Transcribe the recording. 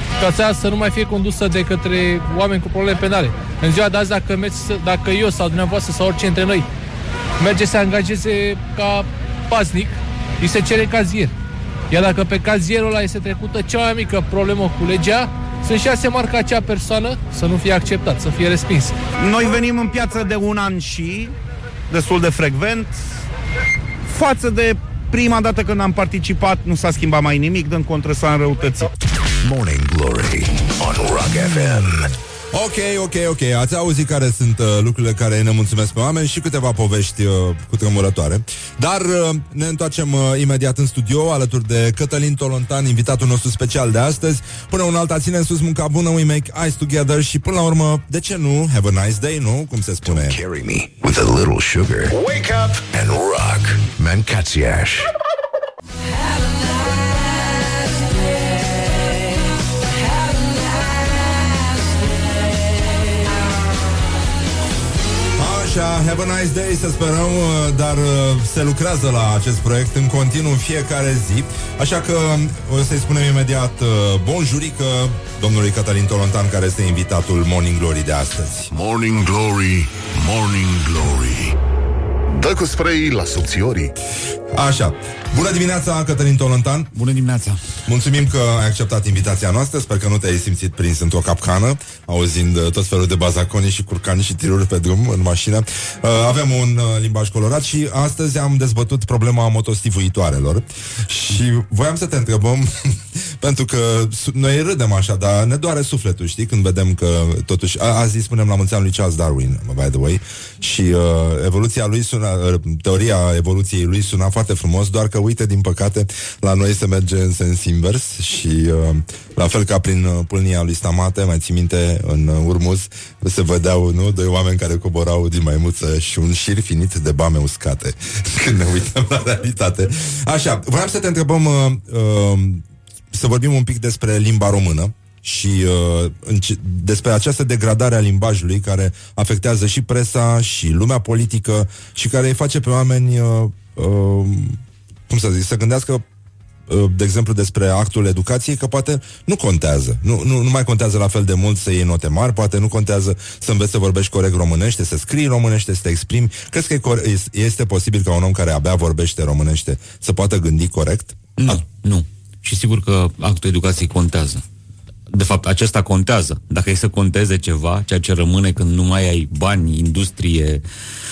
ca țara să nu mai fie condusă de către oameni cu probleme penale. În ziua de azi, dacă, mergi, dacă eu sau dumneavoastră sau orice dintre noi merge să angajeze ca paznic, îi se cere cazier. Iar dacă pe cazierul ăla este trecută cea mai mică problemă cu legea, sunt șase marca acea persoană să nu fie acceptat, să fie respins. Noi venim în piață de un an și destul de frecvent. Față de prima dată când am participat, nu s-a schimbat mai nimic, dând contră s-a înrăutățit. Morning Glory on Rock FM. Ok, ok, ok. Ați auzit care sunt uh, lucrurile care ne mulțumesc pe oameni și câteva povești uh, cu tremurătoare. Dar uh, ne întoarcem uh, imediat în studio alături de Cătălin Tolontan, invitatul nostru special de astăzi. Până un alta ține în sus munca bună, we make eyes together și până la urmă, de ce nu? Have a nice day, nu? Cum se spune? Don't carry me with a little sugar. Wake up and rock. Mancațiaș. Așa, have a nice day, să sperăm, uh, dar uh, se lucrează la acest proiect în continuu în fiecare zi. Așa că uh, o să-i spunem imediat bun jurică domnului Cătălin Tolontan, care este invitatul Morning Glory de astăzi. Morning Glory, Morning Glory. Dă cu spray la subțiorii. Așa. Bună dimineața, Cătălin Tolontan. Bună dimineața. Mulțumim că ai acceptat invitația noastră. Sper că nu te-ai simțit prins într-o capcană, auzind uh, tot felul de bazaconi și curcani și tiruri pe drum în mașină. Uh, avem un uh, limbaj colorat și astăzi am dezbătut problema motostivuitoarelor și voiam să te întrebăm, pentru că noi râdem așa, dar ne doare sufletul, știi, când vedem că totuși... A, azi îi spunem la mulți ani lui Charles Darwin, by the way, și uh, evoluția lui suna, uh, teoria evoluției lui suna foarte frumos, doar că uite, din păcate, la noi se merge în sens invers și uh, la fel ca prin uh, pâlnia lui Stamate, mai ții minte, în uh, Urmuz, se vedeau, nu, doi oameni care coborau din maimuță și un șir finit de bame uscate. Când ne uităm la realitate. Așa, vreau să te întrebăm uh, uh, să vorbim un pic despre limba română și uh, înce- despre această degradare a limbajului care afectează și presa și lumea politică și care îi face pe oameni uh, uh, cum să zic, să gândească uh, de exemplu, despre actul educației, că poate nu contează. Nu, nu, nu mai contează la fel de mult să iei note mari, poate nu contează să înveți să vorbești corect românește, să scrii românește, să te exprimi. Crezi că este posibil ca un om care abia vorbește românește să poată gândi corect? Nu, A- nu. Și sigur că actul educației contează. De fapt, acesta contează. Dacă e să conteze ceva, ceea ce rămâne când nu mai ai bani, industrie,